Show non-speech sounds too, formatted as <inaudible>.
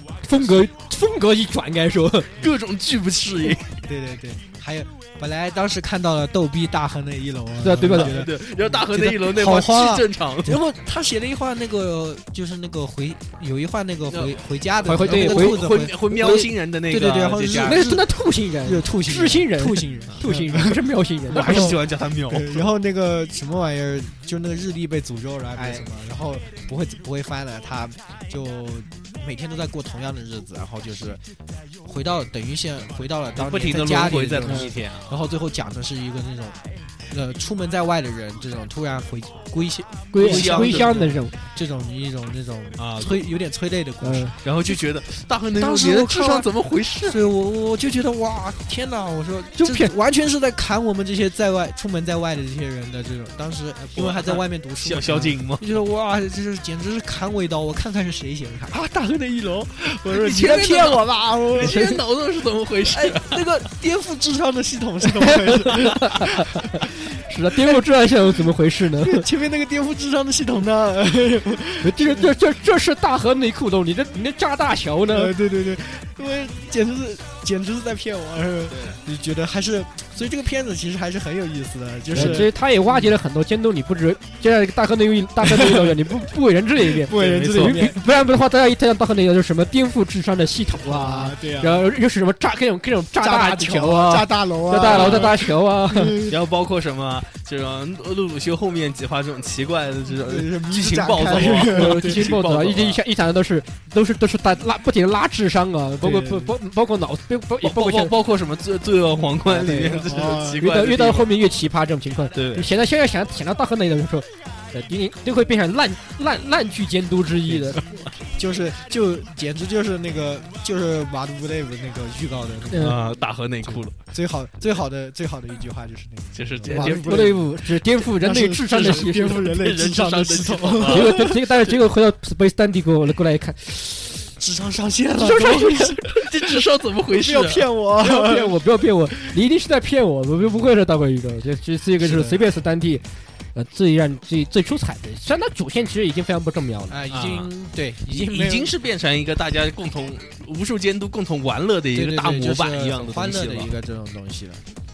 风格风格一转，应该说，各种巨不适 <laughs> 应，对对对，还有本来当时看到了逗逼大亨那一楼啊，对啊对吧我觉得对。然后大河那一楼那话好慌啊巨正常，然后他写了一话，那个就是那个回有一话那个回回家的回回那对个那个回兔子会会喵回星人的那个对对对然后这日家那个真的吐信人，就兔星智星人兔星人 <laughs> 兔星人不是喵星人，我还是然后喜欢叫他喵。对，然后那个什么玩意儿，哎就那个日历被诅咒了还是什么，然后不会不会翻了，他就每天都在过同样的日子，然后就是回到等于现回到了当不停年的家轮里回的在这同种一天啊。然后最后讲的是一个那种，呃，出门在外的人，这种突然回归乡，归归乡归乡的任务，这种一种那种啊催有点催泪的故事。嗯，然后就觉得大河当南时人的我智看商完怎么回事？所以我我就觉得哇，天哪！我说就这骗完全是在砍我们这些在外出门在外的这些人的这种。当时呃因为还在外面读书小嘛，小景吗？就觉得哇，这是简直是砍我一刀！我看看是谁写的啥。啊，大河南一楼，我说你前面骗的我吧？我今天脑洞是怎么回事？哎，那个颠覆智商的系统是怎么回事？是的，颠覆这项又怎么回事 <laughs> 呢？ <laughs> 前面那个颠覆智商的系 <laughs> 统呢？这这这这是大河内裤洞，你这你这炸大桥呢呃，？对对对，因为简直是简直是在骗我，是吧就觉得还是，所以这个片子其实还是很有意思的，就呃其是实他也挖掘了很多监督你不知，就像大河内裤大河内裤洞，你不不为人知的一面。不为人知的一不面。不然不的话，大家一看到大河内裤就是什么颠覆智商的系统啊哇，，对啊，然后又是什么炸各种各种炸大桥啊，炸大楼啊，炸大楼、炸大桥 <laughs> 啊， <laughs> 然后包括什么这种鲁鲁修后面几话这种奇怪的这对种迷剧之情展暴走嗯开啊，呃对亲暴走啊，一一下一场都是都是都是大拉不停地拉智商啊，包括不对包包括脑包包也包包括现包包在包括什么罪罪恶皇冠里面对这种奇越怪的到地越到方，后面越奇葩这种情况。对你。现在现在想想到大河内的时候，呃，你你就会变成烂烂烂剧监督之一的，就是就简直就是那个就是瓦杜布雷那个预告的那个嗯，啊，大河内裤了，最好最好的最好的一句话就是那个就是这哇哇这不不对不，只颠覆人类智商的系颠统。覆人类人智智商商的的系系统统，结果，结果，但是结果回到 Space d a n d y 过来过来一看， <laughs> 智商上线了，啊智商怎么回事这智商怎么回不事 <laughs> 要啊？骗我不，要骗我，不要骗我，你一定是在骗我，我不不会是大怪宇宙，这这这个是是的随便是单 T，呃，最让最最出彩的，虽然它主线其实已经非常不重要了，啊，已经对，已经已没有经是变成一个大家共同无数监督共同玩乐的一对个对大对模就是板一样的东欢乐西的了一。个这种东西了。